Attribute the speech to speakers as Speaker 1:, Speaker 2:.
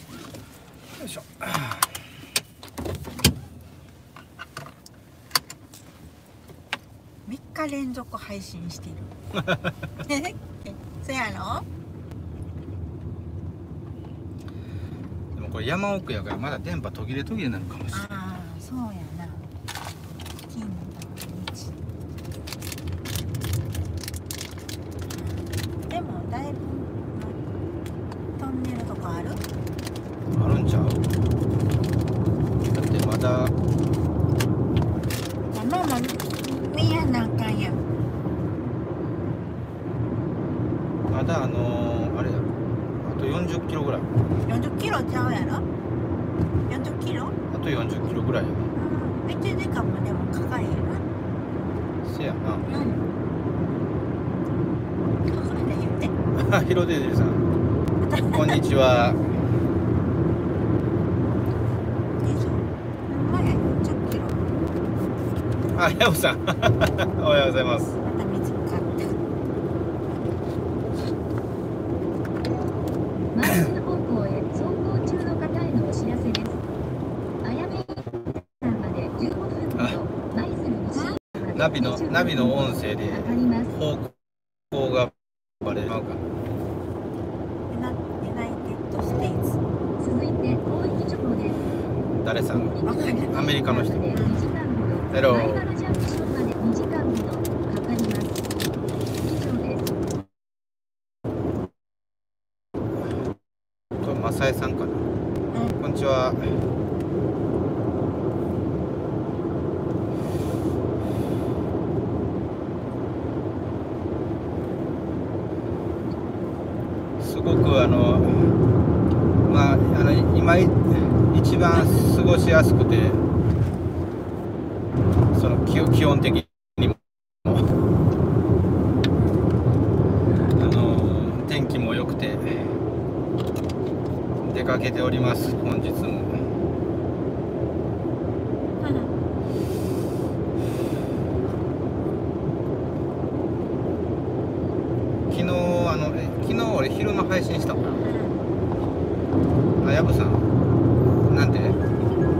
Speaker 1: いしょ。
Speaker 2: 3日連続配信してる。えそやろ？
Speaker 1: でもこれ山奥やからまだ電波途切れ途切れなのかもしれない
Speaker 2: ああそうやな金土日でもだいぶトンネルとかある
Speaker 1: あるんちゃうだってまだ
Speaker 2: 山も見やなあかんやん
Speaker 1: まだあのー、あれやあと40キロぐらい
Speaker 2: 40キロちゃうやろ40キロ
Speaker 1: あと40キロぐらいやね
Speaker 2: うん1時間もでもかかるやな
Speaker 1: せやな
Speaker 2: うんそれで言って
Speaker 1: ヒロデデさんこんにちは
Speaker 2: でしょほんまや40キロ
Speaker 1: あヤオさん おはようございます
Speaker 2: また見つかった
Speaker 3: マイナス方向へ走行中の方へのお知らせです。あやめさんまで15分ほど、舞鶴西まで
Speaker 1: ナビの
Speaker 3: 20分
Speaker 1: ナビの音声で。方向がバレるか
Speaker 2: ユナユナイテッド・ステイツ
Speaker 3: 続いて広域直です。
Speaker 1: 誰さん？アメリカの人
Speaker 3: 2時間ほど、
Speaker 1: Hello
Speaker 3: 前原ジャンクションまで2時間ほどかかります。以上です。
Speaker 1: これマサエさんかな、
Speaker 2: ん
Speaker 1: こんにちはすごくあのまああの今い一番過ごしやすくてその気気温的にもあの天て出かけております本日も。